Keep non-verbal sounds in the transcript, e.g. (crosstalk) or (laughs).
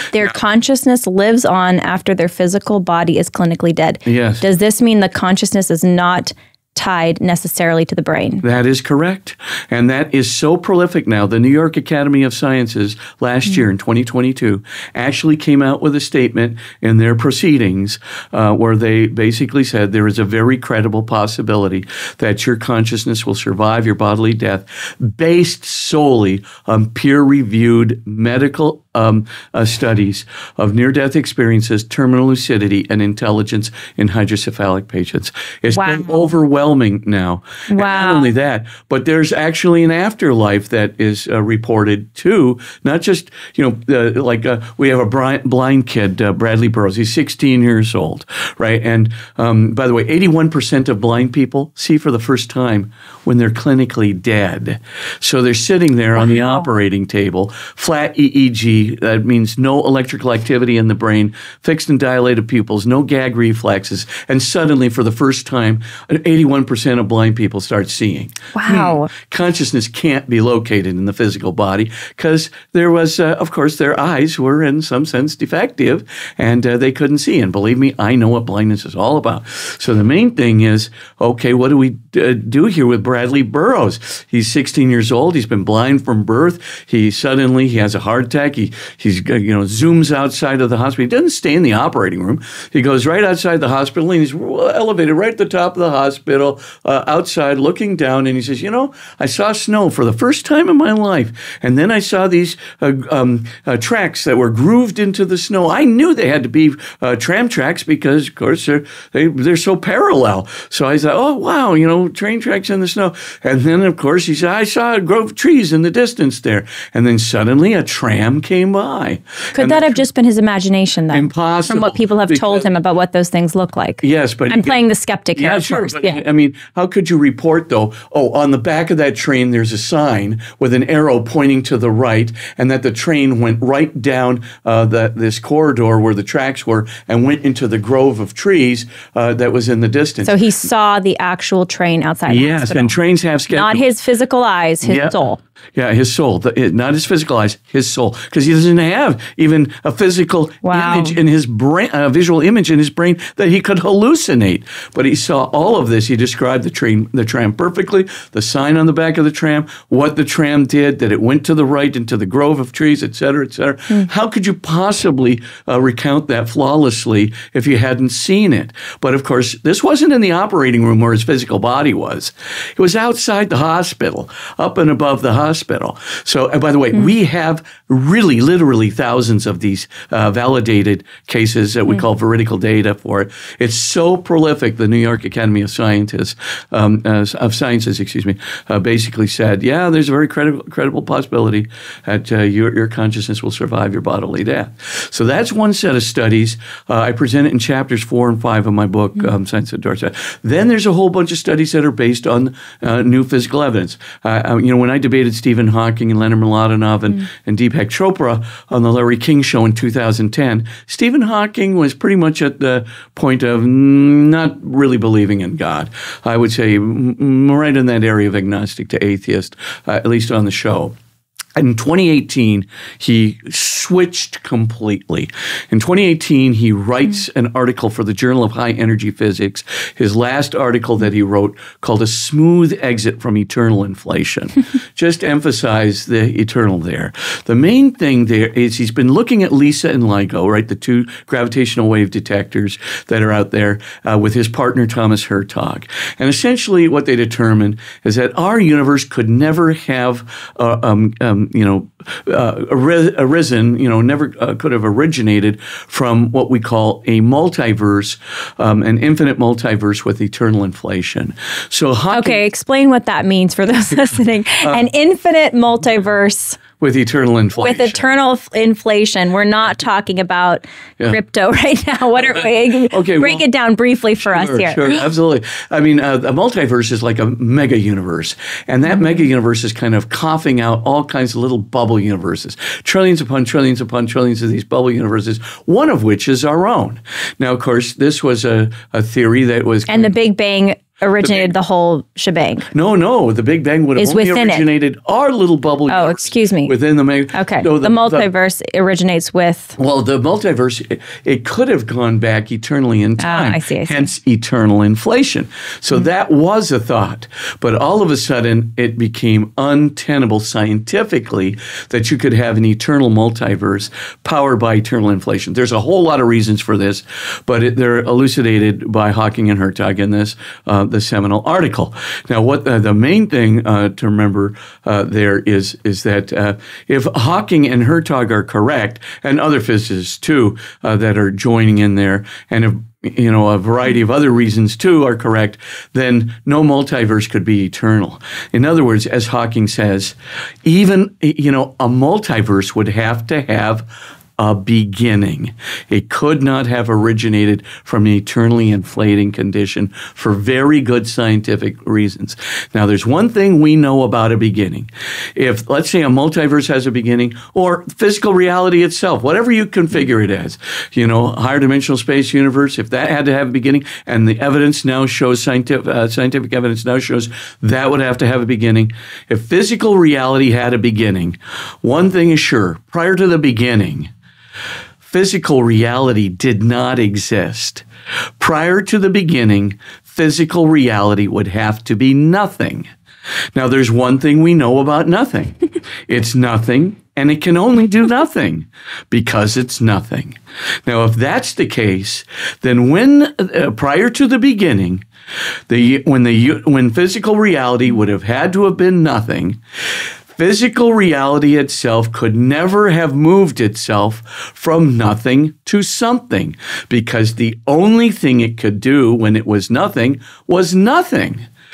Their consciousness lives on after their physical body is clinically dead. Yes. Does this mean the consciousness is not tied necessarily to the brain. That is correct. And that is so prolific now. The New York Academy of Sciences last mm-hmm. year in 2022 actually came out with a statement in their proceedings uh, where they basically said there is a very credible possibility that your consciousness will survive your bodily death based solely on peer reviewed medical um, uh, studies of near death experiences, terminal lucidity, and intelligence in hydrocephalic patients. It's wow. been overwhelming now. Wow. And not only that, but there's actually an afterlife that is uh, reported too. Not just, you know, uh, like uh, we have a blind, blind kid, uh, Bradley Barrows. He's 16 years old, right? And um, by the way, 81% of blind people see for the first time when they're clinically dead. So they're sitting there wow. on the operating table, flat EEG that means no electrical activity in the brain, fixed and dilated pupils, no gag reflexes. And suddenly, for the first time, 81% of blind people start seeing. Wow. Hmm. Consciousness can't be located in the physical body because there was, uh, of course, their eyes were in some sense defective and uh, they couldn't see. And believe me, I know what blindness is all about. So the main thing is okay, what do we uh, do here with Bradley Barrows? He's 16 years old. He's been blind from birth. He suddenly he has a heart attack. He he's you know zooms outside of the hospital. He doesn't stay in the operating room. He goes right outside the hospital and he's elevated right at the top of the hospital hospital uh, outside looking down, and he says, "You know, I saw snow for the first time in my life, and then I saw these uh, um, uh, tracks that were grooved into the snow. I knew they had to be uh, tram tracks because, of course, they're they, they're so parallel. So I thought, oh wow, you know, train tracks in the snow. And then, of course, he said, I saw a grove of trees in the distance there, and then suddenly a tram came by. Could And that have just been his imagination then? Impossible. From what people have told him about what those things look like. Yes, but I'm playing the skeptic here, Yeah, of sure. But, yeah. I mean, how could you report though? Oh, on the back of that train, there's a sign with an arrow pointing to the right, and that the train went right down uh, the, this corridor where the tracks were and went into the grove of trees uh, that was in the distance. So he saw the actual train outside. yes, and trains have schedules. not his physical eyes, his Yeah. soul. Yeah, his soul, the, not his physical eyes, his soul, because he doesn't have even a physical Wow. image in his brain, a visual image in his brain that he could hallucinate. But he saw all of this. He described the train, the tram perfectly, the sign on the back of the tram, what the tram did, that it went to the right into the grove of trees, et cetera, et cetera. Hmm. How could you possibly uh, recount that flawlessly if you hadn't seen it? But of course, this wasn't in the operating room where his physical body was. It was outside the hospital, up and above the hospital. So, and by the way, we have really, literally thousands of these uh, validated cases that we call veridical data for it. It's so prolific. The New York Academy of Scientists, um, uh, of Sciences, excuse me, uh, basically said, yeah, there's a very credible, credible possibility that uh, your, your consciousness will survive your bodily death. So that's one set of studies. Uh, I present it in chapters four and five of my book, um, Science at the Doorstep. Then there's a whole bunch of studies that are based on uh, new physical evidence. You know, when I debated Stephen Hawking and Leonard Mlodinow and, and Deepak Chopra on the Larry King show in 2010, Stephen Hawking was pretty much at the point of mm, not really believing in God. I would say mm, mm, right in that area of agnostic to atheist, uh, at least on the show. In 2018, he switched completely. In 2018, he writes an article for the Journal of High Energy Physics, his last article that he wrote called A Smooth Exit from Eternal Inflation. (laughs) Just emphasize the eternal there. The main thing there is he's been looking at LISA and LIGO, right, the two gravitational wave detectors that are out there uh, with his partner Thomas Hertog. And essentially, what they determined is that our universe could never have, uh, um, um, you know, uh, arisen, you know, never uh, could have originated from what we call a multiverse, um, an infinite multiverse with eternal inflation. So, Hawking, Okay, explain what that means for those (laughs) listening. Uh, An infinite multiverse with eternal inflation. with eternal inflation. We're not talking about Yeah. crypto (laughs) right now. What are we? Okay, break well- it down briefly for us here. Sure, absolutely. I mean, uh, a multiverse is like a mega universe, and that mega universe is kind of coughing out all kinds of little bubble universes, trillions upon trillions upon trillions of these bubble universes, one of which is our own. Now, of course, this was a, a theory that was And the Big Bang originated the whole shebang. no, no. The Big Bang would have Is only within it. originated our little bubble. Oh, excuse me. Within the mega. Okay, No, the, multiverse originates with. Well, the multiverse, it, it could have gone back eternally in time. Ah, I see, I see. Hence, eternal inflation. So that was a thought. But all of a sudden, it became untenable scientifically that you could have an eternal multiverse powered by eternal inflation. There's a whole lot of reasons for this, but it, they're elucidated by Hawking and Hertog in this, uh, the seminal article. Now, what the, the main thing uh, to remember uh, there is, is that uh, if Hawking and Hertog are correct, and other physicists too uh, that are joining in there, and if you know a variety of other reasons too are correct, then no multiverse could be eternal. In other words, as Hawking says, even you know a multiverse would have to have a beginning. It could not have originated from an eternally inflating condition for very good scientific reasons. Now, there's one thing we know about a beginning. If, let's say, a multiverse has a beginning, or physical reality itself, whatever you configure it as, you know, higher dimensional space universe, if that had to have a beginning, and the evidence now shows, scientific, uh, scientific evidence now shows that would have to have a beginning. If physical reality had a beginning, one thing is sure prior to the beginning, physical reality did not exist. Prior to the beginning, physical reality would have to be nothing. Now, there's one thing we know about nothing (laughs) it's nothing and it can only do nothing because it's nothing. Now, if that's the case, then when uh, prior to the beginning, the when the when physical reality would have had to have been nothing, physical reality itself could never have moved itself from nothing to something because the only thing it could do when it was nothing was nothing.